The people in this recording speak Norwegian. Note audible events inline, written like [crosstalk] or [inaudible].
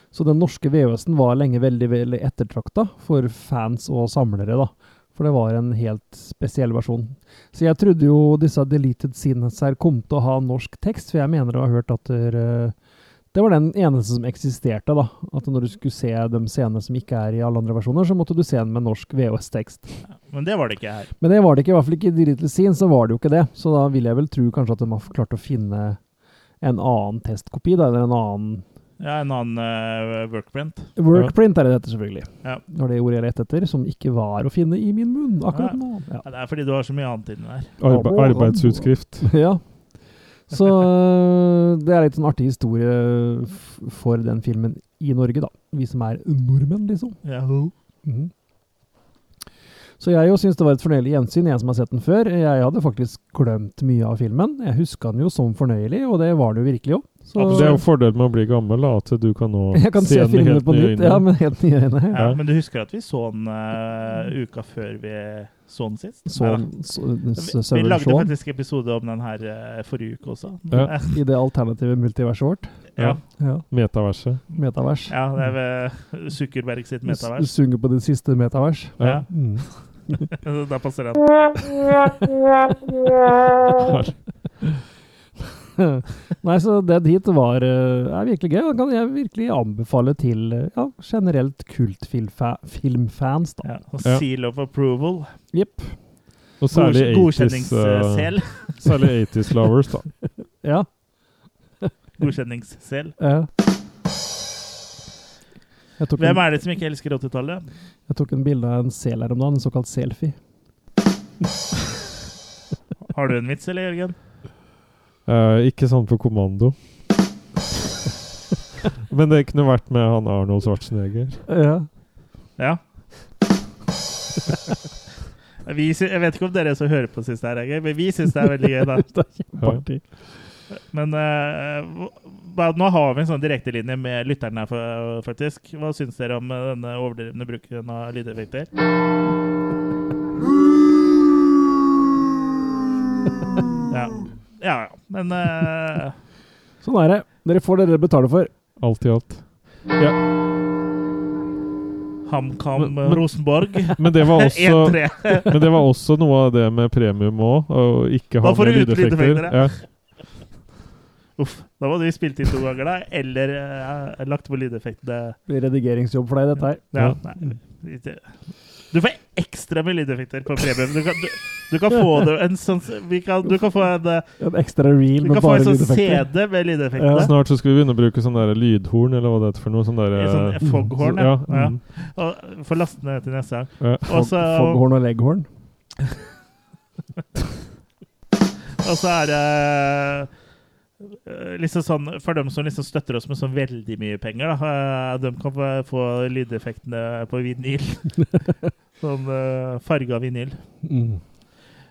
Så den norske VHS-en var lenge veldig, veldig ettertrakta for fans og samlere, da. For det var en helt spesiell versjon. Så jeg trodde jo disse deleted scenes her kom til å ha norsk tekst, for jeg mener å ha hørt at eh, det var den eneste som eksisterte, da. At når du skulle se de scenene som ikke er i alle andre versjoner, så måtte du se den med norsk VHS-tekst. Men det var det ikke her. Men det var det ikke, i hvert fall ikke i The Little Scene, så var det jo ikke det. Så da vil jeg vel tro kanskje at de har klart å finne en annen testkopi, da, eller en annen Ja, En annen eh, workprint. workprint, er det dette selvfølgelig. Ja. Det var det ordet jeg lette etter, som ikke var å finne i min munn akkurat Nei. nå. Ja. [laughs] Ja, det er fordi du har så mye annet inni der. Arbe arbeidsutskrift. ja. Så øh, det er litt sånn artig historie f- for den filmen i Norge, da. Vi som er nordmenn, liksom. Ja. Mhm. Så jeg jo syns det var et fornøyelig gjensyn, jeg som har sett den før. Jeg hadde faktisk glemt mye av filmen. Jeg huska den jo som fornøyelig, og det var den jo virkelig òg. Så Det er jo fordelen med å bli gammel, da, at du kan nå [laughs] jeg kan se den i filmene helt på nye nytt. øyne. Ja, men helt nye øyne. ja. Ja, Eh, men du husker at vi så den eh, uka før vi så den sist? Sånn Neida. så, Vi, vi lagde Sean faktisk episode om den her eh, forrige uke også. eh, Ja. i det alternative multiverset vårt. ja. [laughs] Ja, Metaverset. Metavers. Ja, det er ved Zuckerberg sitt Du s- Du metavers. synger på det siste metavers. Ja, Ja. Mm. [laughs] [laughs] da passer den. Nei, så Dead Heat var eh, er virkelig gøy. og Den kan jeg virkelig anbefale til eh, ja, generelt kultfilmfans, da. Ja. Og Ja. seal of approval. Jepp. Og særlig 80s, eh, Godkjenningssel. [laughs] [laughs] særlig 80s lovers, da. Ja. Godkjenningssel. eh. Jeg tok, Hvem en, er det som ikke elsker 80-tallet? jeg tok en bilde av en sel her om dagen, en såkalt selfie. Har du en vits, eller, Jørgen? Eh, ikke sånn på kommando. [laughs] Men det kunne vært med han Arnold Schwarzenegger. Ja. [laughs] Ja. [laughs] Vi sy jeg vet ikke om dere som hører på, syns det her er gøy, men vi syns det er veldig gøy. da. Ja. Party. Men eh, hva- nå har vi en sånn direktelinje med lytterne her, fa- faktisk. Hva syns dere om eh, denne overdrevne bruken av lydeffekter? [laughs] Ja, ja. ja. Men eh, Sånn er det. Dere får det dere betaler for. Alt i alt. HamKam eh, Men- men- [laughs] Rosenborg [laughs] Men det var også, 1-3. men det var også noe av det med premium òg, å ikke ha Da får du med ut lydeffekter. lydeffekter, Ja. Uff. Da var du spilt inn to ganger, da. Eller eh, lagt på lydeffektene. Det blir redigeringsjobb for deg, dette her. Ja, nei, det- Du får ekstra med lydeffekter på premium. Du kan, du, du kan få det en sånn vi kan, Du kan få en, eh, En ekstra reel du med kan få bare en sånn lydeffekter. CD med Ja. lydeffektene. Snart så skal vi begynne å bruke sånn der lydhorn, eller hva det heter for noe. Sånn der, I sånn foghorn, ja. ja. ja. mm, Og Få laste ned til neste gang. ja. Og så Foghorn og leghorn. og så er det eh, Liksom sånn, for dem som liksom støtter oss med så veldig mye penger, da, eh, de kan få- få lydeffektene på vinyl. Sånn uh, farga vinyl. [laughs] Mm.